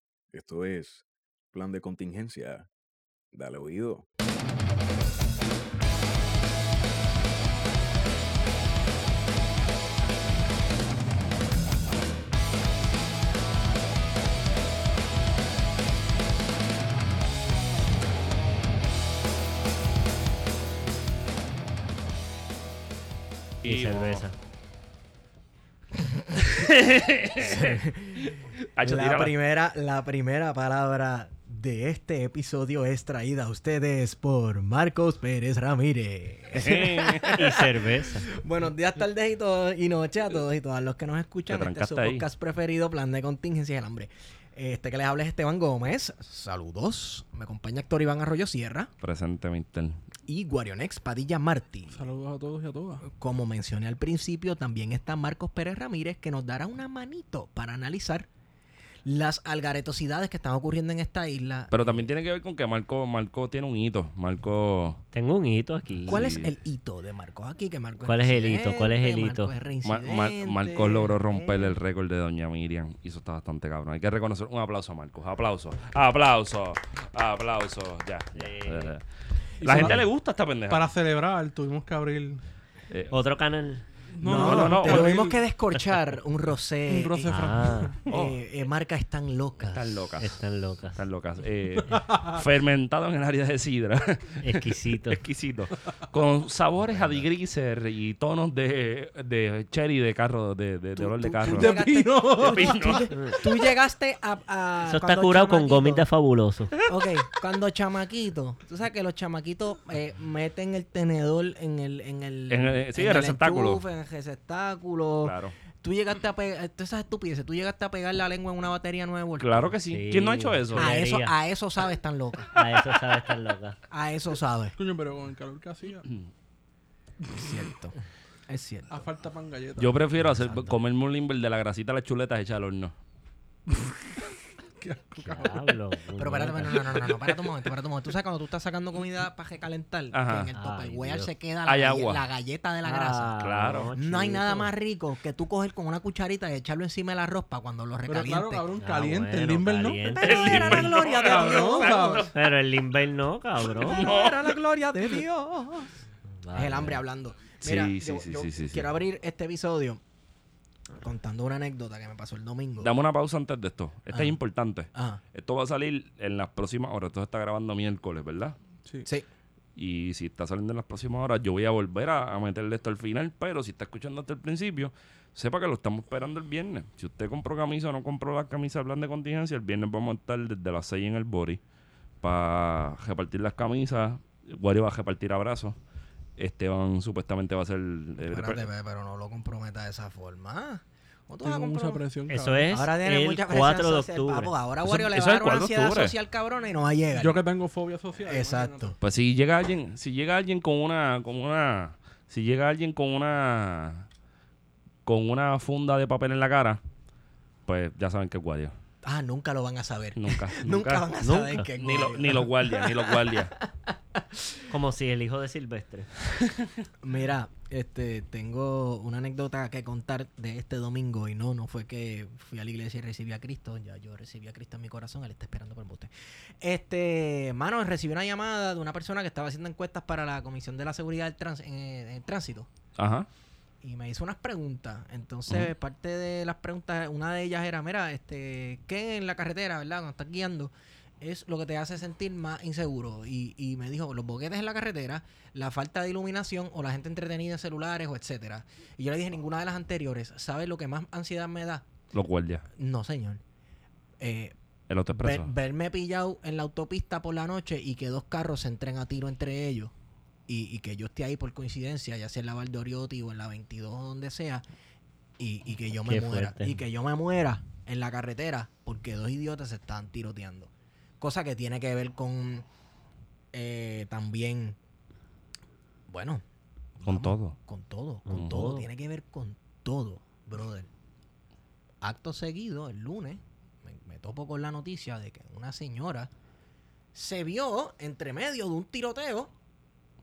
Esto es Plan de Contingencia. Dale oído. Y cerveza. La, primera, la primera palabra de este episodio es traída a ustedes por Marcos Pérez Ramírez. y cerveza. Buenos días, tardes y, todos, y noches a todos y todas los que nos escuchan. Te Este es su ahí. podcast preferido, Plan de Contingencia y el Hambre. Este que les habla es Esteban Gómez. Saludos. Me acompaña Héctor Iván Arroyo Sierra Presente, mister. Y Guarionex Padilla Martí. Saludos a todos y a todas. Como mencioné al principio, también está Marcos Pérez Ramírez que nos dará una manito para analizar las algaretosidades que están ocurriendo en esta isla. Pero también tiene que ver con que Marco, Marco tiene un hito. Marco. Tengo un hito aquí. ¿Cuál Sí. es el hito de Marcos aquí? Que Marcos ¿Cuál es el hito? ¿Cuál es el hito? Marcos logró romper el récord de Doña Miriam. Y eso está bastante cabrón. Hay que reconocer. Un aplauso a Marcos. Aplauso. Aplauso. Aplauso. Ya. La para- gente le gusta esta pendeja. Para celebrar, tuvimos que abrir Eh, Otro canal. No, no, no, Pero abrir- tuvimos que descorchar un rosé. un eh, Ah, eh, eh, marcas están locas. Están locas. están locas. Están locas. Eh, fermentado en el área de sidra. Exquisito. Exquisito. Con sabores a digriser y tonos de, de cherry de carro, de, de, de olor de carro. tú pino. Pino. Tú llegaste a. a- Eso está curado con gomita fabuloso. Ok, cuando chamaquito, tú sabes que los chamaquitos eh, meten el tenedor en el, en el, En el- sí, el receptáculo. enchufe, en el receptáculo. Claro. Tú llegaste a pegar, todas esas estupideces, tú llegaste a pegar la lengua en una batería nueva. Claro que sí. Sí. ¿Quién no ha hecho eso? A eso, a eso sabes tan loca. A eso sabe estar loca. A eso sabes. Coño, pero con el calor que hacía, Es cierto. Es cierto. a falta pan galleta. Yo prefiero hacer, comerme un limber de la grasita de las chuletas hecha al horno. Diablo. Pero espérate, no, no, no, no, no, espérate un momento, espérate un momento. Tú sabes cuando tú estás sacando comida para recalentar, Ajá. que en el Dios. se queda la, galle- la galleta de la Ah, grasa. Claro. No hay nada más rico que tú coger con una cucharita y echarlo encima del arroz para cuando lo pero recaliente. claro, cabrón, Ah, caliente. el bueno, limber no. caliente. Pero era la gloria de Cabrón, Dios. ¿sabes? Pero el limber no, cabrón. Pero era la gloria de Dios. Es el hambre hablando. Sí, Mira, sí, yo- sí, yo sí, sí, sí. Quiero abrir este episodio contando una anécdota que me pasó el domingo. Dame una pausa antes de esto. Esto Ah. es importante. Ah, Esto va a salir en las próximas horas. Esto se está grabando miércoles, ¿verdad? Sí. sí. Y si está saliendo en las próximas horas, yo voy a volver a, a meterle esto al final. Pero si está escuchando hasta el principio, sepa que lo estamos esperando el viernes. Si usted compró camisa o no compró la camisa de plan de contingencia, el viernes vamos a estar desde las 6 en el body para repartir las camisas. Wario va a repartir abrazos. Esteban supuestamente va a ser... eh, Espérate, pe, pero no lo comprometa de esa forma. ¿Cómo tú vas a Tengo mucha presión. Eso es Ahora tiene el mucha presión 4 de social, octubre. papo. Ahora Eso- Wario le va a es dar una el 4 de ansiedad octubre. social cabrona y no va a llegar. Yo que tengo fobia social. Exacto. imagínate. Pues si llega alguien, si llega alguien con una, con una, si llega alguien con una, con una funda de papel en la cara, pues ya saben que es guardia. Ah, nunca lo van a saber. Nunca, Nunca van a saber nunca. que es Ni, lo- Wario. ni los guardias, ni los guardias. Como si el hijo de Silvestre. Mira, este, tengo una anécdota que contar de este domingo y no, no fue que fui a la iglesia y recibí a Cristo, ya yo recibí a Cristo en mi corazón, él está esperando por usted. Este, mano, recibí una llamada de una persona que estaba haciendo encuestas para la Comisión de la Seguridad del Trans- en, en el Tránsito Ajá. y me hizo unas preguntas. Entonces, parte de las preguntas, una de ellas era, mira, este, ¿qué en la carretera, verdad? Cuando estás guiando, es lo que te hace sentir más inseguro. Y, y me dijo, los boquetes en la carretera, la falta de iluminación o la gente entretenida en celulares o etcétera. Y yo le dije, ninguna de las anteriores. ¿Sabes lo que más ansiedad me da? Los guardias. No, señor. Eh, El otro ver- verme pillado en la autopista por la noche y que dos carros se entren a tiro entre ellos y, y que yo esté ahí por coincidencia, ya sea en la Valdoriotti o en la 22 o donde sea, y, y que yo me Qué muera. fuerte. Y que yo me muera en la carretera porque dos idiotas se están tiroteando. Cosa que tiene que ver con eh, también, bueno, Con vamos, todo. Con todo, con Con todo. todo. Tiene que ver con todo, brother. Acto seguido, el lunes, me, me topo con la noticia de que una señora se vio entre medio de un tiroteo